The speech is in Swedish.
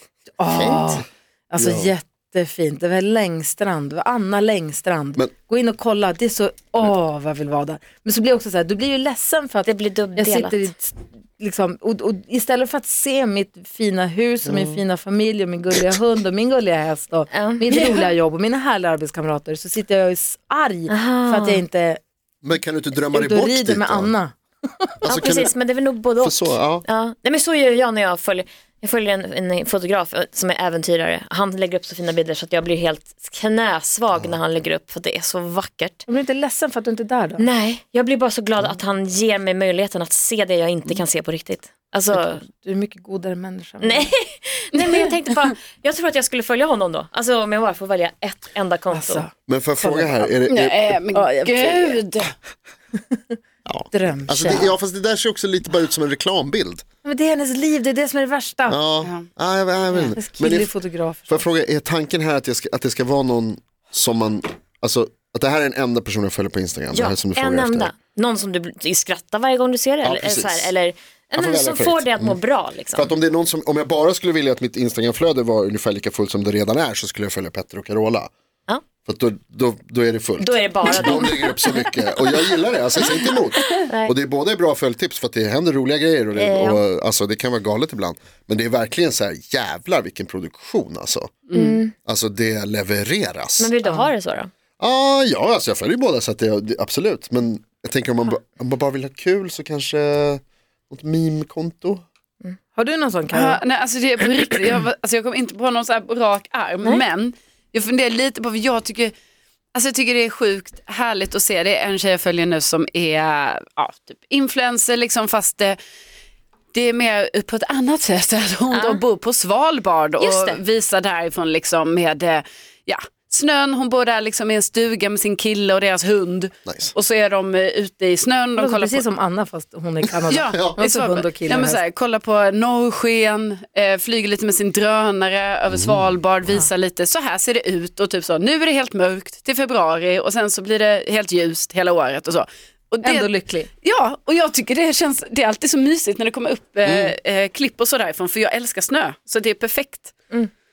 Oh, Fint. Alltså Ja. jättefint. Det var Längstrand, det var Anna Längstrand. Men- Gå in och kolla, det är så, åh vad jag vill vara där. Men så blir jag också så här, du blir ju ledsen för att Det blir jag dubbdelat. sitter i, ett- liksom, och, och istället för att se mitt fina hus och min fina familj och min gulliga hund och min gulliga häst och Ja. mitt roliga jobb och mina härliga arbetskamrater så sitter jag och är arg för att jag inte Men kan du inte drömma är dig ute och bort rider dit med då? Anna. Alltså, ja, kan du- precis, men det är väl nog både För och. så, ja. Ja. Nej, men så gör jag när jag följer, jag följer en, en fotograf eh, som är äventyrare. Han lägger upp så fina bilder så att jag blir helt knäsvag när han lägger upp för det är så vackert. Jag blir inte ledsen för att du inte är där då? Nej, jag blir bara så glad Mm. att han ger mig möjligheten att se det jag inte kan se på riktigt. Alltså, Du är mycket godare människa. nej. nej, men jag tänkte bara, jag tror att jag skulle följa honom då. Alltså om jag bara får välja ett enda konto. Alltså, Men får jag fråga här, är det, är, Nej, Eh, men Ja, jag vet. gud. drömtjej. Alltså det, ja, fast det där ser också lite bara ut som en reklambild. Men det är hennes liv, det är det som är det värsta. Ja, ja. jag, jag, jag, Hennes men kille är är, fotograf. får jag fråga, är tanken här att, jag ska, att det ska vara någon som man, alltså att det här är den enda personen jag följer på Instagram? det Ja, här som du en frågar enda. Efter. Någon som du bl- skrattar varje gång du ser det. eller, eller, precis. så här, eller får men, välja som fritt. får dig att må bra. För Liksom. att om, det är någon som, om jag bara skulle vilja att mitt Instagramflöde var ungefär lika fullt som det redan är så skulle jag följa Petter och Carola. Ja. För att då, då, då är det fullt. Då är det bara De dem. lägger upp så mycket och jag gillar det, alltså jag säger inte emot. Och det är både bra följtips för att det händer roliga grejer och, det, Eh, Ja. och alltså, det kan vara galet ibland. Men det är verkligen så här, jävlar vilken produktion alltså. Alltså det levereras. Mm. Men vill du ha det så då? Ah, ja, alltså jag följer ju båda så att det, det, absolut. Men jag tänker om man, ba- om man bara vill ha kul så kanske något meme-konto. Har du någon sån Carro? Ja, nej, alltså det är på riktigt. Jag, var- alltså jag kom inte på någon så här rak arm, men jag funderar lite på, för jag tycker, alltså jag tycker det är sjukt härligt att se. Det är en tjej jag följer nu som är ja, typ influencer, liksom, fast det, det är mer på ett annat sätt. Att hon då bor på Svalbard och Just det. visar därifrån liksom med eh, ja, snön. Hon bor där liksom i en stuga med sin kille och deras hund. Nice. Och så är de eh, ute i snön. De Låter kollar precis på som Anna fast hon är i Kanada. Ja, Hon är så exakt. hund och kille ja, och men så här, kolla på norrsken, eh, flyger lite med sin drönare över Svalbard, visar lite, så här ser det ut och typ så, nu är det helt mörkt till februari och sen så blir det helt ljust hela året och så. Och häst. det, Ändå lycklig. ja, och jag tycker det känns, det är alltid så mysigt när det kommer upp eh, eh, klipp och så därifrån, för jag älskar snö, så det är perfekt.